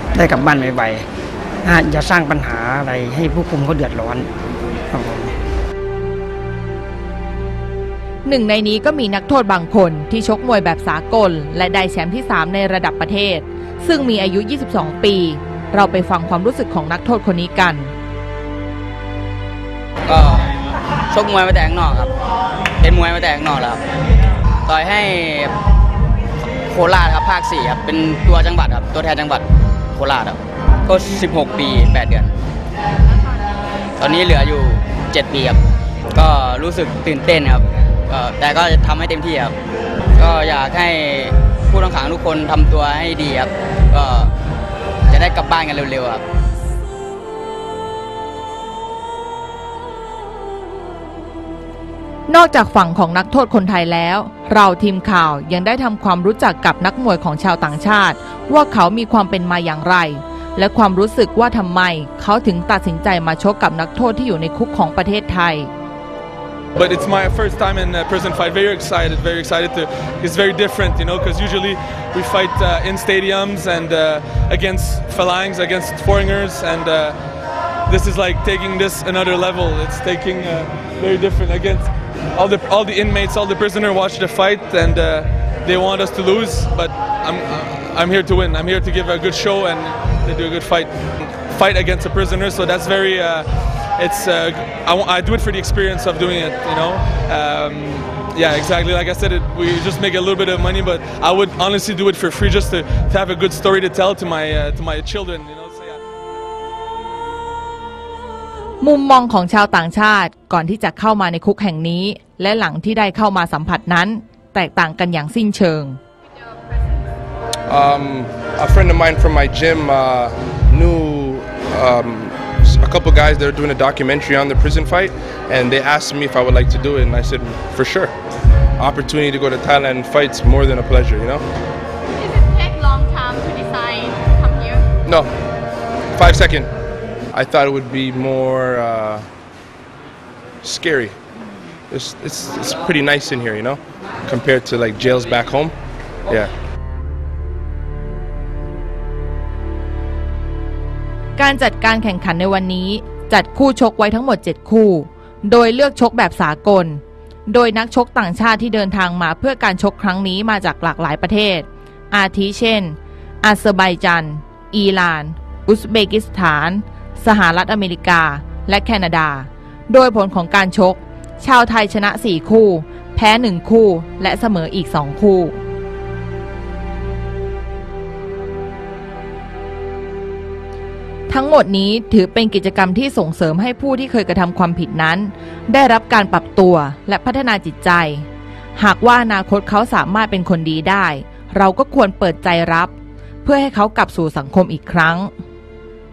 ได้กลับบ้านไวๆนะอย่าสร้างปัญหาอะไรให้ผู้คุมเขาเดือดร้อนครับผมหนึ่งในนี้ก็มีนักโทษบางคนที่ชกมวยแบบสากล และได้แชมป์ที่ 3 ในระดับประเทศ ซึ่งมีอายุ 22 ปี เราไปฟังความรู้สึกของนักโทษคนนี้กัน ก็ชกมวยมาแต่ข้างนอกครับ เป็นมวยมาแต่ข้างนอกแล้วครับ ต่อยให้โคราชครับภาคสี่ครับเป็นตัวจังหวัดครับตัวแทนจังหวัดโคราชครับก็ 16 ปี 8 เดือน ตอนนี้เหลืออยู่ 7 ปีครับก็รู้สึกตื่นเต้นครับแต่ก็จะทำให้เต็มที่ครับก็อยากให้ผู้ต้องขังทุกคนทำตัวให้ดีครับก็จะได้กลับบ้านกันเร็วๆครับ นอกจากฝั่งของนักโทษคนไทยแล้ว เราทีมข่าวยังได้ทำความรู้จักกับนักมวยของชาวต่างชาติ ว่าเขามีความเป็นมาอย่างไร และความรู้สึกว่าทำไม เขาถึงตัดสินใจมาชกกับนักโทษที่อยู่ในคุกของประเทศไทย But it's my first time in a prison fight. Very excited, very excited to. It's very different, you know, because usually we fight uh, in stadiums and uh, against phalanx, against foreigners, and uh, this is like taking this another level. It's taking uh, very different against all the all the inmates, all the prisoners watch the fight, and uh, they want us to lose, but I'm I'm here to win. I'm here to give a good show and to do a good fight, fight against a prisoner. So that's very. Uh, it's uh, I, I do it for the experience of doing it. You know. Um, yeah, exactly. Like I said, it, we just make a little bit of money, but I would honestly do it for free just to, to have a good story to tell to my uh, to my children. You know. มุมมองของชาวต่างชาติก่อนที่จะเข้ามาในคุกแห่งนี้ และหลังที่ได้เข้ามาสัมผัสนั้น แตกต่างกันอย่างสิ้นเชิง Um, a friend of mine from my gym uh, knew um, a couple guys that were doing a documentary on the prison fight, and they asked me if I would like to do it, and I said, for sure. Opportunity to go to Thailand and fight's more than a pleasure, you know? Does it take long time to decide to come here? No, five second. I thought it would be more uh, scary. It's, it's, it's pretty nice in here, you know, compared to like jails back home. Yeah. การจัดการแข่งขันในวันนี้ จัดคู่ชกไว้ทั้งหมด 7 คู่ โดยเลือกชกแบบสากล โดยนักชกต่างชาติที่เดินทางมาเพื่อการชกครั้งนี้มาจากหลากหลายประเทศ อาทิเช่น อาเซอร์ไบจัน อิหร่าน อุซเบกิสถาน สหรัฐอเมริกา และแคนาดา โดยผลของการชก ชาวไทยชนะ 4 คู่ แพ้ 1 คู่ และเสมออีก 2 คู่ทั้งหมดนี้ถือเป็นกิจกรรมที่ส่งเสริมให้ผู้ที่เคยกระทำความผิดนั้น ได้รับการปรับตัวและพัฒนาจิตใจ หากว่าอนาคตเขาสามารถเป็นคนดีได้ เราก็ควรเปิดใจรับ เพื่อให้เขากลับสู่สังคมอีกครั้ง